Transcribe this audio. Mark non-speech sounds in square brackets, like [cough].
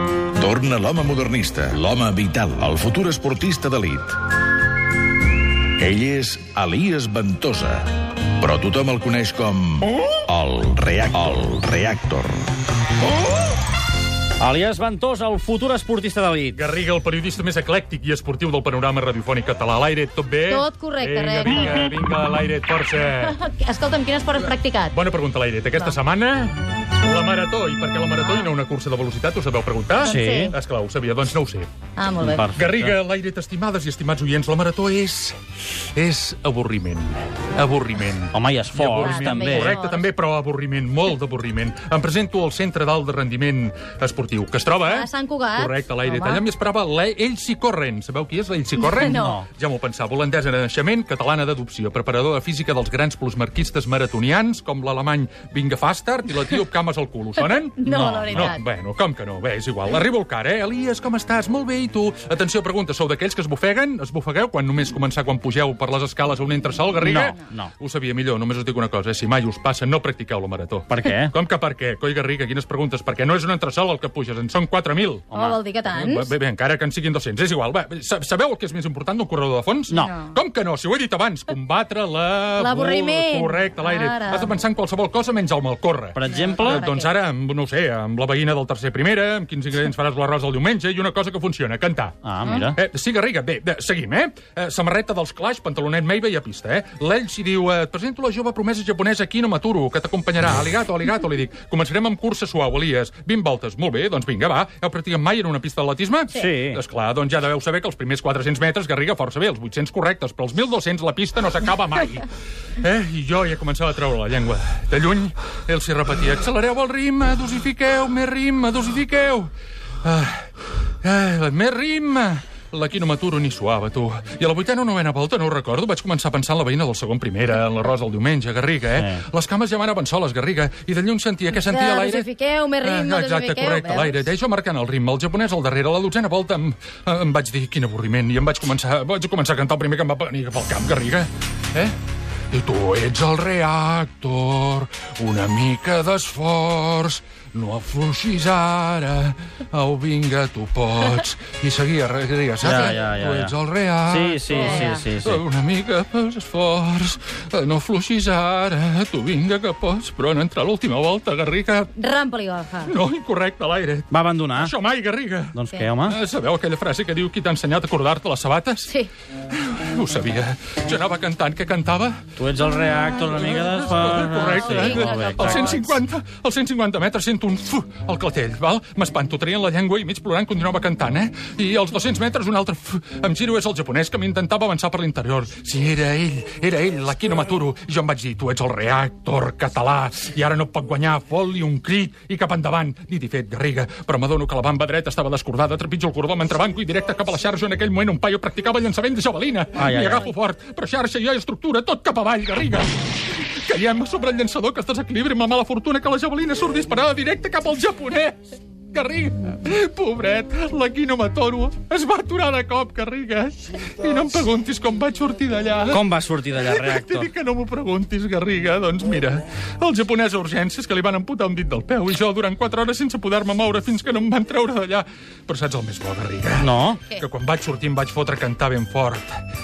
Torna l'home modernista, l'home vital, el futur esportista d'elit. Ell és Elias Ventosa, però tothom el coneix com... El Reactor. El Reactor. Elias Ventós, el futur esportista d'elit. Garriga, el periodista més eclèctic i esportiu del panorama radiofònic català. A l'aire, tot bé? Tot correcte, vinga, recte. Vinga, vinga, vinga, a l'aire, força. Escolta'm, quin esport has practicat? Bona pregunta, a l'aire. Aquesta setmana, la marató. I per què la marató i no una cursa de velocitat? Us la veu preguntar? Sí. Esclar, ho sabia, doncs no ho sé. Ah, molt bé. Perfecte. Garriga, a l'aire, estimades i estimats oients, la marató és... és avorriment. Avorriment. Home, i esforç, Ah, també. també. Correcte, també, però avorriment, molt d'avorriment. Em presento al Centre d'Alt de Rendiment Esportiu, que es troba... Eh? A Sant Cugat. Correcte, a l'aire Home. tallant. M'hi esperava l'E- Ells i Corren. Sabeu qui és l'Ells i Corren? No. Ja m'ho pensava. Holandesa de naixement, catalana d'adopció, preparadora física dels grans plusmarquistes maratonians, com l'alemany Vinga Fastard i l'etíop Cames al cul. Us sonen? [laughs] No, la veritat. No, bueno, com que no? Bé, és igual. Arribo al car, eh? Elias, com estàs? Molt bé, i tu? Atenció, pregunta, sou d'aquells que es bufeguen? Es bufegueu quan només començar quan pugeu per les escales a un entresol, Garriga? No, no. Ho sabia millor, només us dic una cosa, eh? si mai us passa, no practiqueu la marató. Per què? Com que per què? Coi, Garriga, quines preguntes? Perquè no és un entresol el que puges, en són 4.000. Oh, vol dir que Bé, tants? bé, bé, encara que en siguin 200, és igual. Va, sa- sabeu el que és més important d'un corredor de fons? No. Com que no? Si ho he dit abans, combatre la... L'avorriment. Correcte, l'aire. Ara. Has de pensar en qualsevol cosa menys el malcórrer. Per exemple... Eh, doncs ara, amb, no ho sé, amb la veïna del tercer primera, amb quins ingredients faràs l'arròs el diumenge i una cosa que funciona, cantar. Ah, mira. Eh, sí, Garriga, bé, bé, seguim, eh? eh? Samarreta dels Clash, pantalonet Meiva i a pista, eh? L'ell s'hi diu, eh, et presento la jove promesa japonesa aquí, no m'aturo, que t'acompanyarà. Aligato, aligato, li dic. Començarem amb cursa suau, Elias. 20 voltes. Molt bé, doncs vinga, va. Heu practicat mai en una pista d'atletisme? Sí. Esclar, doncs ja deveu saber que els primers 400 metres Garriga força bé, els 800 correctes, però els 1.200 la pista no s'acaba mai. Eh? I jo ja començava a treure la llengua. De lluny, ell s'hi repetia, accelereu el ritme, dosifiqueu, més ritme, dosifiqueu. Ah, ah, més ritme. L'aquí no m'aturo ni suava, tu. I a la vuitena o novena volta, no ho recordo, vaig començar a pensar en la veïna del segon primera, en l'arròs del diumenge, Garriga, eh? Eh. Les cames ja m'anaven soles, Garriga, i de lluny sentia que sentia Que l'aire... dosifiqueu, més ritme, Ah, Exacte, dosifiqueu, correcte, veus? l'aire. Deia jo marcant el ritme, el japonès al darrere, a la dotzena volta em, em vaig dir quin avorriment i em vaig començar, vaig començar a cantar el primer que em va venir cap al cap, Garriga. Eh? I tu ets el reactor, una mica d'esforç, no afluixis ara, au, vinga, tu pots. I seguia, Garriga, saps? Ja, ja, ja, Tu ja. ets el reactor. Sí, sí, sí, sí, sí. Una mica d'esforç, no afluixis ara, tu vinga que pots, però en entrar l'última volta, Garriga, Rampa-li, Golfa. no, incorrecte, a l'aire. Va abandonar. Això mai, Garriga. Doncs Sí. què, home? Eh, Sabeu aquella frase que diu qui t'ha ensenyat a cordar-te les sabates? Sí. Ho sabia. Jo anava cantant, que cantava? Tu ets el reactor, una mica d'esforç. Ah. Correcte. Sí, eh? molt bé, Al exacte. 150, al 150 metres sento un fu al clatell, val? M'espanto, traient la llengua i mig plorant continuava cantant, eh? I als 200 metres un altre fu. Em giro, és el japonès que m'intentava avançar per l'interior. Si era ell, era ell, l'aquí no m'aturo. I jo em vaig dir, tu ets el reactor català i ara no et pot guanyar, fot-li un crit i cap endavant. Dit i fet, Garriga, però m'adono que la bamba dreta estava descordada, trepitjo el cordó m'entrebanco i directe cap a la xarxa. En aquell moment un paio practicava llançament de javelina. Ai, ai, ai. I agafo fort, però xarxa i estructura, tot cap avall, Garriga. Caiem sobre el llançador que es desequilibri amb la mala fortuna que la javelina surt disparada directe cap al japonès. Garriga, pobret, l'Aquino Matoro es va aturar de cop, Garriga. I no em preguntis com vaig sortir d'allà. Com va sortir d'allà, T'he reactor? dit que no m'ho preguntis, Garriga. Doncs mira, el japonès a urgències que li van amputar un dit del peu i jo durant 4 hores sense poder-me moure fins que no em van treure d'allà. Però saps el més bo, Garriga? No? que quan vaig sortir em vaig fotre a cantar ben fort.